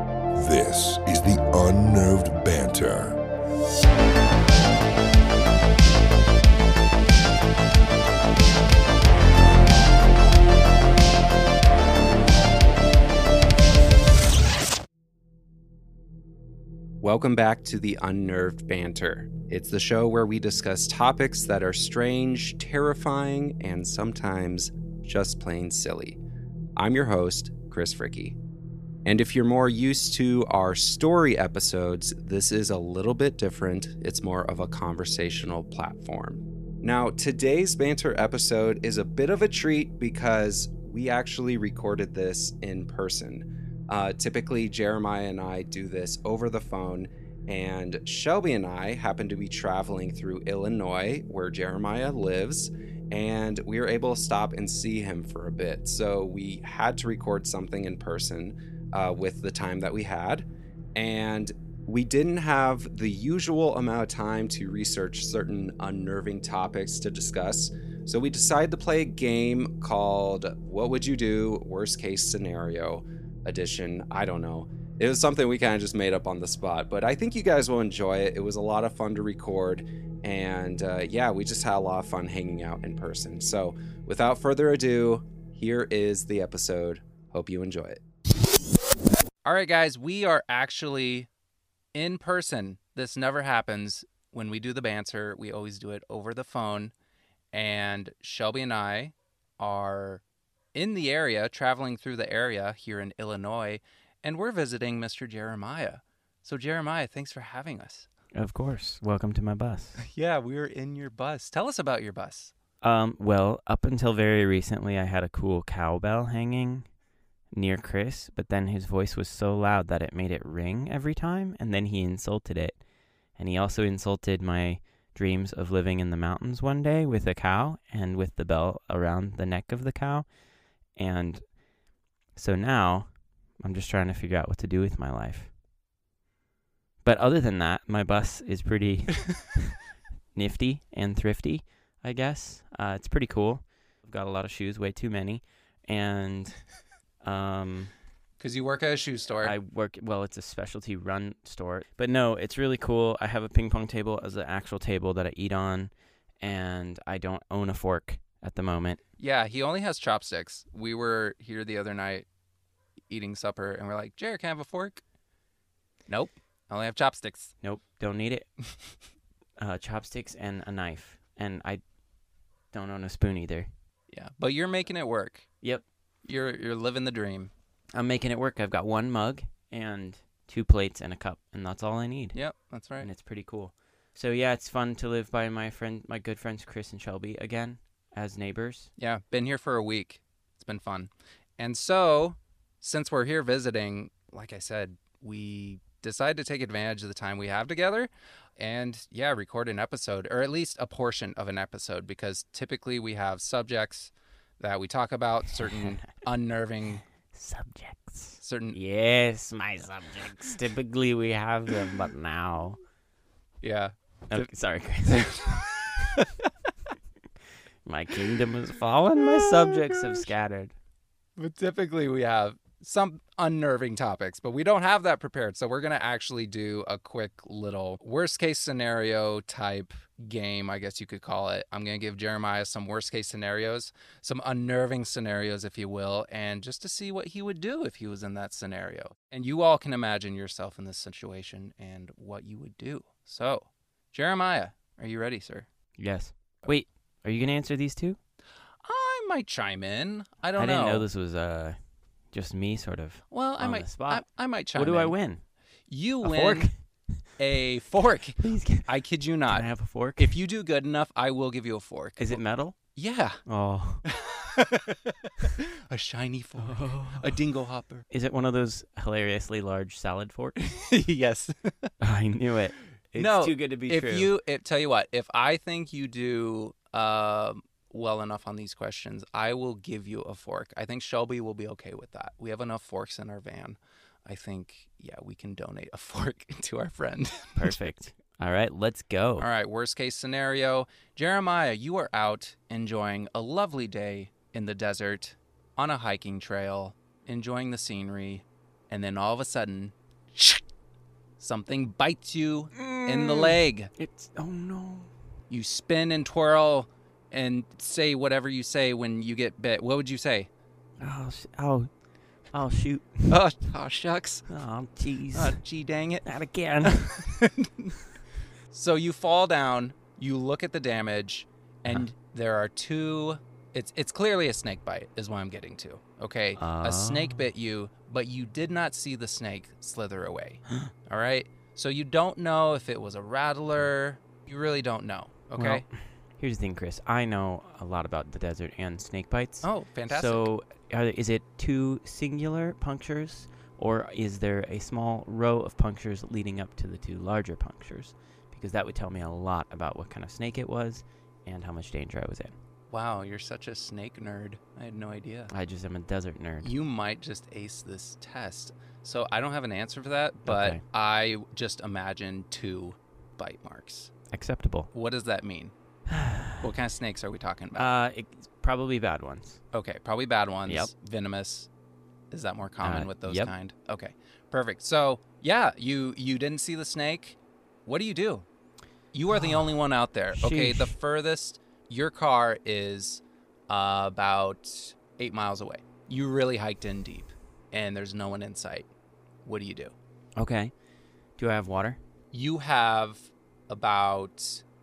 This is the Unnerved Banter. Welcome back to the Unnerved Banter. It's the show where we discuss topics that are strange, terrifying, and sometimes just plain silly. I'm your host, Chris Fricky. And if you're more used to our story episodes, this is a little bit different. It's more of a conversational platform. Now, today's banter episode is a bit of a treat because we actually recorded this in person. Uh, typically, Jeremiah and I do this over the phone, and Shelby and I happen to be traveling through Illinois, where Jeremiah lives, and we were able to stop and see him for a bit. So we had to record something in person uh, with the time that we had, and we didn't have the usual amount of time to research certain unnerving topics to discuss, so we decided to play a game called What Would You Do? Worst Case Scenario Edition. I don't know. It was something we kind of just made up on the spot, but I think you guys will enjoy it. It was a lot of fun to record, and uh, yeah, we just had a lot of fun hanging out in person. So without further ado, here is the episode. Hope you enjoy it. All right, guys, we are actually in person. This never happens when we do the banter. We always do it over the phone. And Shelby and I are in the area, traveling through the area here in Illinois, and we're visiting Mr. Jeremiah. So, Jeremiah, thanks for having us. Of course. Welcome to my bus. Yeah, we are in your bus. Tell us about your bus. Um, well, up until very recently, I had a cool cowbell hanging near Chris, but then his voice was so loud that it made it ring every time, and then he insulted it. And he also insulted my dreams of living in the mountains one day with a cow and with the bell around the neck of the cow. And so now I'm just trying to figure out what to do with my life. But other than that, my bus is pretty nifty and thrifty, I guess. Uh, it's pretty cool. I've got a lot of shoes, way too many. And um, Because you work at a shoe store. I work, well, it's a specialty run store. But no, it's really cool. I have a ping pong table as an actual table that I eat on, and I don't own a fork at the moment. Yeah, he only has chopsticks. We were here the other night eating supper, and we're like, Jared, can I have a fork? Nope. I only have chopsticks. Nope, don't need it. uh, chopsticks and a knife. And I don't own a spoon either. Yeah. But you're making it work. Yep. You're you're living the dream. I'm making it work. I've got one mug and two plates and a cup, and that's all I need. Yep, that's right. And it's pretty cool. So yeah, it's fun to live by my friend, my good friends Chris and Shelby again as neighbors. Yeah, been here for a week. It's been fun. And so, since we're here visiting, like I said, we decided to take advantage of the time we have together and yeah, record an episode or at least a portion of an episode because typically we have subjects that we talk about, certain unnerving, Subjects. certain Yes, my subjects. Typically we have them, but now. yeah, Okay, sorry, Chris. my kingdom has fallen. My subjects have scattered. But typically we have some unnerving topics, but we don't have that prepared. So we're going to actually do a quick little worst case scenario type game, I guess you could call it. I'm going to give Jeremiah some worst case scenarios, some unnerving scenarios, if you will, and just to see what he would do if he was in that scenario. And you all can imagine yourself in this situation and what you would do. So, Jeremiah, are you ready, sir? Yes. Wait, are you gonna answer these two? I might chime in. I don't didn't know. this was uh, just me sort of. Well, I on might. the spot. I, I might chime what do in. I win? You A win fork? a fork. Please, can, I kid you can I not. have a fork? If you do good enough, I will give you a fork. Is it metal? Yeah. Oh. a shiny fork. A dingle hopper. Is it one of those hilariously large salad forks? yes. I knew it. It's No, too good to be if true. you if, tell you what, if I think you do um, well enough on these questions, I will give you a fork. I think Shelby will be okay with that. We have enough forks in our van. I think yeah, we can donate a fork to our friend. Perfect. All right, let's go. All right, worst case scenario. Jeremiah, you are out enjoying a lovely day in the desert on a hiking trail enjoying the scenery, and then all of a sudden, something bites you in the leg. It's oh no. You spin and twirl and say whatever you say when you get bit. What would you say? Oh, sh- oh, oh shoot. Oh, oh shucks. Oh jeez. Oh, gee dang it. Not again. So you fall down, you look at the damage, and Uh-huh. there are two it's it's clearly a snake bite is what I'm getting to. Okay? Ah. A snake bit you, but you did not see the snake slither away. All right? So you don't know if it was a rattler. You really don't know, okay? Well, here's the thing, Chris. I know a lot about the desert and snake bites. oh, fantastic. So, are, is it two singular punctures, or is there a small row of punctures leading up to the two larger punctures? Because that would tell me a lot about what kind of snake it was and how much danger I was in. wow, you're such a snake nerd. I had no idea. I just am a desert nerd. You might just ace this test. So I don't have an answer for that, but Okay. I just imagine two bite marks. Acceptable. What does that mean? What kind of snakes are we talking about? Uh, it's probably bad ones. okay, probably bad ones. Yep. Venomous. Is that more common Uh, with those yep. kind? Okay, perfect. So yeah, you you didn't see the snake. What do you do? You are the only one out there. Okay, the Sheesh. furthest your car is uh, about eight miles away. You really hiked in deep, and there's no one in sight. What do you do? Okay. Do I have water? you have about